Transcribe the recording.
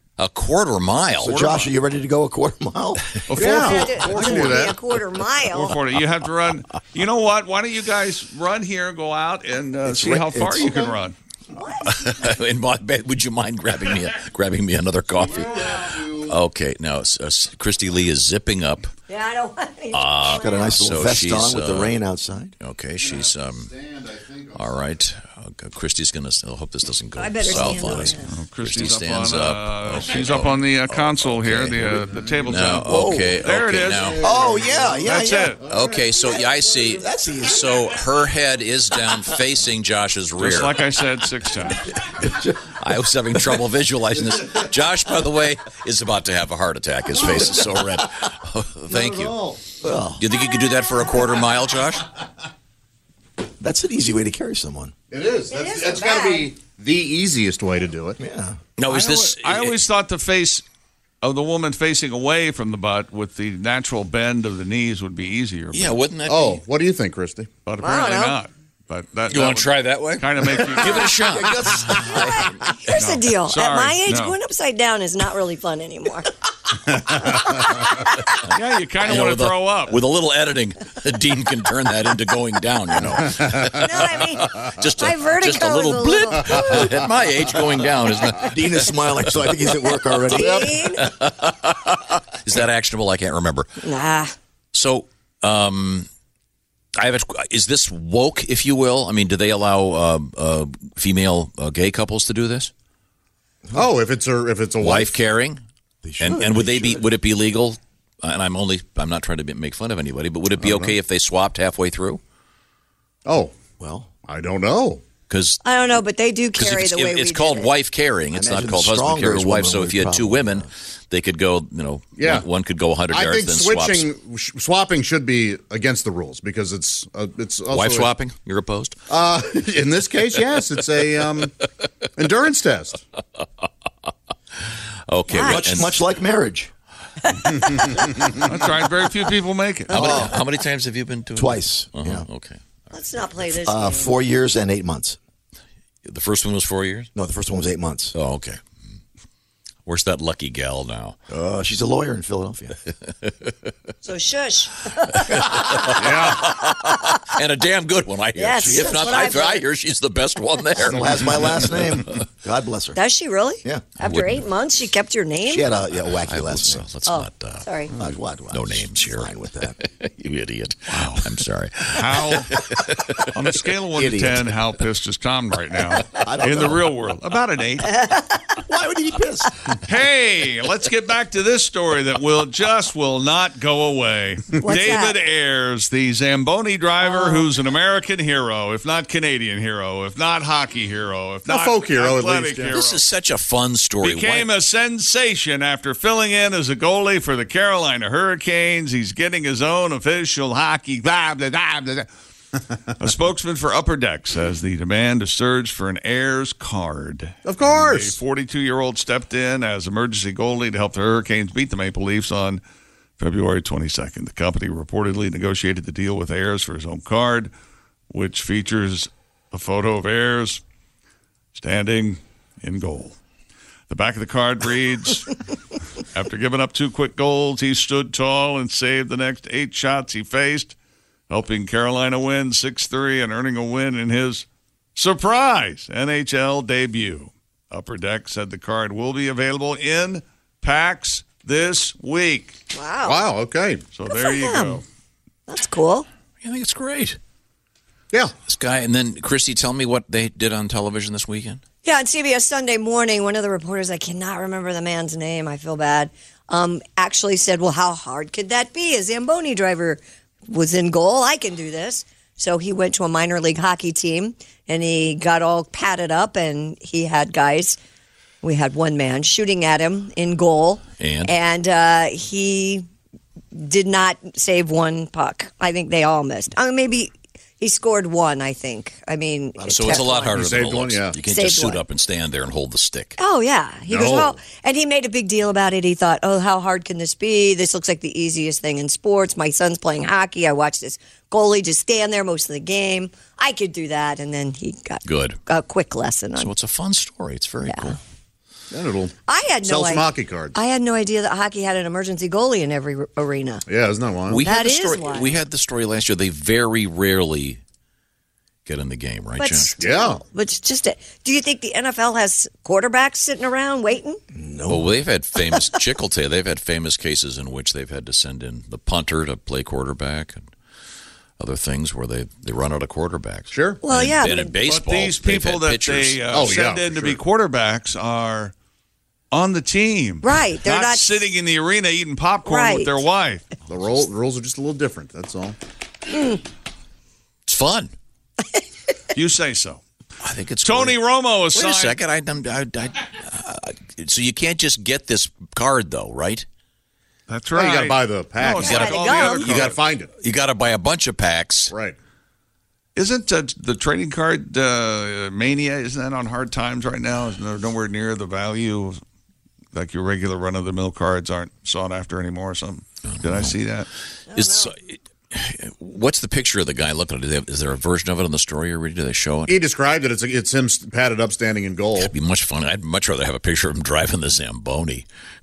A quarter mile. So, Josh, are you ready to go a quarter mile? A four- Yeah. It's I going can do to be a that. quarter four mile. forty. You have to run. You know what? Why don't you guys run here, go out, and uh, see right- how far it's- you can run. in my bed. Would you mind grabbing me grabbing me another coffee? Okay, now s- uh, s- Christy Lee is zipping up. yeah, I don't want any. Uh, She's got a nice little So vest she's, on with the uh, rain outside. Okay, she's um. All right, Okay, Christy's gonna. I hope this doesn't go I better south stand on up. us. Christy's Oh, Christy stands up. On, up. Uh, Okay, she's oh, up on the uh, console here, okay. the uh, the table Now, top. okay, There it okay, is. now. Oh, yeah, yeah, That's yeah. it. Okay, so yeah, I see. That's easy. So her head is down facing Josh's rear. Just like I said six times. I was having trouble visualizing this. Josh, by the way, is about to have a heart attack. His face is so red. Thank you. Do you think you could do that for a quarter mile, Josh? That's an easy way to carry someone. It That's- is. That's, isn't that's got to be bad. the easiest way to do it. Yeah. No, is I this? always, I always thought the face of the woman facing away from the butt with the natural bend of the knees would be easier. but- Yeah, wouldn't that? Oh, be? what do you think, Christy? but apparently know. not. But that you want to try that way? Kind of make you Give it a shot. Here's the deal. At Sorry, my age, no. going upside down is not really fun anymore. yeah, you kind You of know, want with to a- throw up. With a little editing, Dean can turn that into going down. You know, You know what I mean? just a, My vertigo just a is little a blip. little- At my age, going down is not. Dean is smiling, so I think he's at work already. Dean? Is that actionable? I can't remember. Nah. So, um, I have a. Is this woke, if you will? I mean, do they allow uh, uh, female uh, gay couples to do this? Oh, if it's a if it's a Wife wife, carrying, and and would they be? Would it be legal? And I'm only. I'm not trying to be, make fun of anybody, but would it be okay if they swapped halfway through? Oh, Well, I don't know. Because I don't know, but they do Because carry it's, the way if we it's did called it. wife carrying. It's not imagine called husband stronger carries wife. women So would if you had two probably women, they could go. You know, Yeah. one, one could go 100 I yards, think then swaps. switching sh- swapping should be against the rules because it's uh, it's also Wife swapping. You're opposed. Uh, in this case, yes, it's a um, endurance test. okay. well, much, and much like marriage. That's right. Very few people make it. How many, how many times have you been doing? Twice. This? Uh-huh, Yeah. Okay. Let's not play this. Uh, game. four years and eight months. The first one was four years. No, the first one was eight months. Oh, okay. Where's that lucky gal now? Uh, she's a lawyer in Philadelphia. so shush. And a damn good one, I hear. Yes, She- if that's not, what I, I've heard. I hear she's the best one there. Still has my last name. God bless her. Does she really? Yeah. After eight months, she kept your name. She had a yeah, wacky last Let's, uh, name. let's oh, not. Uh, sorry. Uh, what- what- No names here. Fine with that. you idiot. I'm sorry. How on a scale of one Idiot. to ten, how pissed is Tom right now I don't in the know. real world? About an eight. Why would he be pissed? Hey, let's get back to this story that will just will not go away. What's David that? Oh. Ayers, the Zamboni driver, who's an American hero, if not Canadian hero, if not hockey hero, if not folk hero, at athletic least, yeah. hero, This is such a fun story. became Why- a sensation after filling in as a goalie for the Carolina Hurricanes. He's getting his own official hockey. Blah, blah, blah, blah, blah. a spokesman for Upper Deck says the demand has surged for an Ayers card. Of A course. 42 year old stepped in as emergency goalie to help the Hurricanes beat the Maple Leafs on February 22nd. The company reportedly negotiated the deal with Ayers for his own card, which features a photo of Ayers standing in goal. The back of the card reads After giving up two quick goals, he stood tall and saved the next eight shots he faced. helping Carolina win 6 3 and earning a win in his surprise NHL debut. Upper Deck said the card will be available in packs this week. Wow. Wow. Okay. So there you him. go. That's cool. I think it's great. Yeah. This guy, and then Christy, tell me what they did on television this weekend. Yeah, on CBS Sunday morning, one of the reporters, I cannot remember the man's name, I feel bad, um, actually said, Well, how hard could that be? A Zamboni driver was in goal. I can do this. So he went to a minor league hockey team and he got all padded up and he had guys. We had one man shooting at him in goal. And? uh, he did not save one puck. I think they all missed. I mean, maybe he scored one, I think. I mean, So it's a lot Teflon. harder than saved it one, looks. yeah. You can't Saved just suit one. up and stand there and hold the stick. Oh yeah, he goes No. well, and he made a big deal about it. He thought, "Oh, how hard can this be? This looks like the easiest thing in sports. My son's playing hockey. I watched this goalie just stand there most of the game. I could do that." And then he got Good. a quick lesson on. So it's a fun story. It's very cool. Then it'll I had sell no some idea. hockey cards. I had no idea that hockey had an emergency goalie in every r- arena. yeah, isn't that wild? We had That the is story. why. We had the story last year. They very rarely get in the game, right, But Josh? still, Yeah. but it's just a, do you think the NFL has quarterbacks sitting around waiting? Well, they've had famous Chicklete. They've had famous cases in which they've had to send in the punter to play quarterback and other things where they they run out of quarterbacks. Sure. Well, yeah, And but- in baseball, but these they've people had that pitchers. they uh, Oh, send yeah, in to for be quarterbacks are on the team. Right, they're not- sitting in the arena eating popcorn with Right. their wife. The, role, the rules are just a little different. That's all. it's fun. You say so. I think it's Tony great. Romo is Wait a signed. second. I, I'm- I, I, I- so you can't just get this card though, right? Oh, That's Well, right. you got to buy the pack. No, it's You like gotta- all the other You you got to cards. find it. You got to buy a bunch of packs. Right. Isn't uh, the trading card uh, mania? Isn't that on hard times right now? Isn't there nowhere near the value? Like your regular run of the mill cards aren't sought after anymore or something. Did I see that? Is Oh, so, what's the picture of the guy looking at? it? Is there- Is there a version of it on the story you're reading? Do they show it? He described it. It's it's him padded up, standing in goal. It'd be much fun. I'd much rather have a picture of him driving the Zamboni.